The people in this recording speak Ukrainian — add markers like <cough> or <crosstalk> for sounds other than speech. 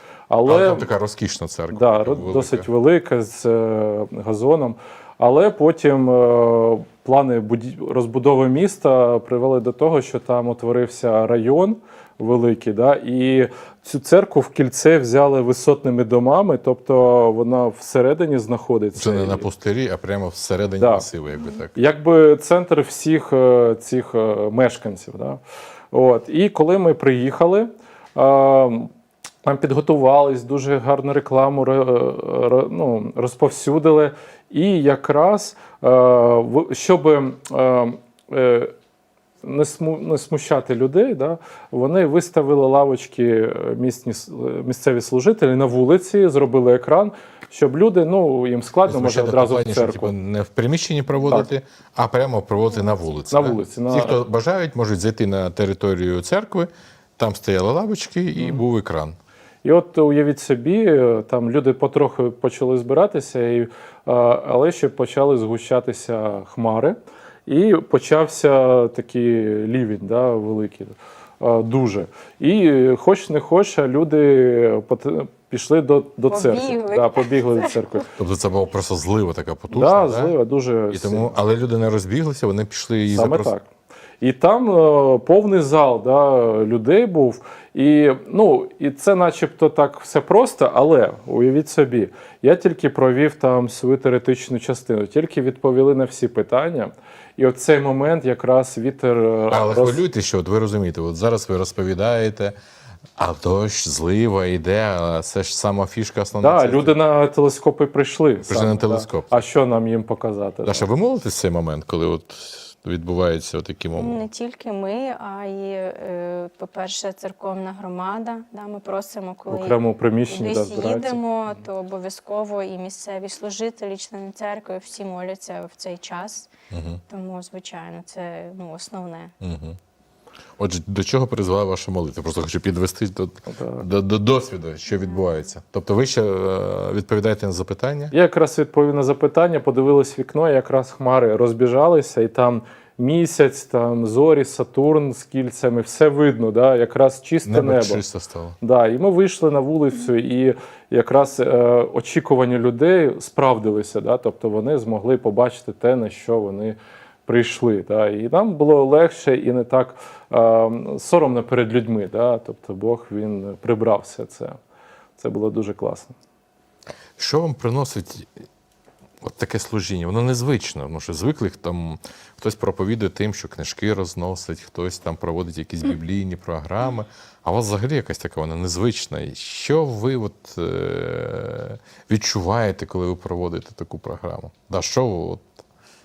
Але, Але там така розкішна церква. да, велика. досить велика з е, газоном. Але потім е, плани розбудови міста привели до того, що там утворився район великий, да, і цю церкву в кільце взяли висотними домами, тобто вона всередині знаходиться. Це не на пустирі, а прямо всередині Да. масиву, якби так. якби центр всіх е, цих е, мешканців. Да? От. І коли ми приїхали, е, нам підготувались, дуже гарну рекламу ре- ре- ну, розповсюдили. І якраз, е, щоб е, е, не, смущати людей, да, вони виставили лавочки е, місні, е, місцеві служителі на вулиці, зробили екран, щоб люди, ну їм складно, може одразу в церкву. типу, не в приміщенні проводити, а прямо проводити на вулиці. На да? вулиці, на- Ті, хто бажають, можуть зайти на територію церкви, там стояли лавочки і був екран. І от уявіть собі, е, там люди потроху почали збиратися, і, е, але ще почали згущатися хмари, і почався такий лівень да, великий, е, дуже. І хоч не хоч, а люди пішли до, до церкви. Побігли. Да, побігли до церкви. <laughs> Тобто це була просто злива така потужна. Да, да? злива дуже І тому, але люди не розбіглися, вони пішли її Саме запрос- так. І там е, повний зал да, людей був. І, ну, і це начебто так все просто, але уявіть собі, я тільки провів там свою теоретичну частину, тільки відповіли на всі питання. І от цей момент якраз вітер е, Але роз- хвилюйтесь, що от ви розумієте, от зараз ви розповідаєте, а дощ, злива йде, це ж сама фішка основна. Да, люди на телескопи прийшли. саме, на да. А що нам їм показати? Даша, ви молитесь цей момент, коли от відбуваються такі моменти? Не тільки ми, а й, е, по-перше, церковна громада. Да, ми просимо, коли окремому приміщення да, їдемо, то обов'язково і місцеві служителі, члени церкви, всі моляться в цей час. Угу. Тому, звичайно, це ну, основне. Угу. Отже, до чого призвела ваша молитва? Просто хочу підвести до, до, до досвіду, що відбувається. Тобто ви ще е, відповідаєте на запитання? Я якраз відповів на запитання, подивились вікно, якраз хмари розбіжалися, і там місяць, там зорі, Сатурн з кільцями, все видно, да? якраз чисте Небо, небо. чисто стало. Да, і ми вийшли на вулицю, і якраз е, очікування людей справдилися. Да? Тобто вони змогли побачити те, на що вони прийшли. Да? І нам було легше і не так е, соромно перед людьми. Да? Тобто Бог він прибрав все це. Це було дуже класно. Що вам приносить от таке служіння? Воно незвично, тому що звиклих там хтось проповідує тим, що книжки розносить, хтось там проводить якісь біблійні програми. А у вас взагалі якась така вона незвична. І що ви от, е- відчуваєте, коли ви проводите таку програму? Да, що от,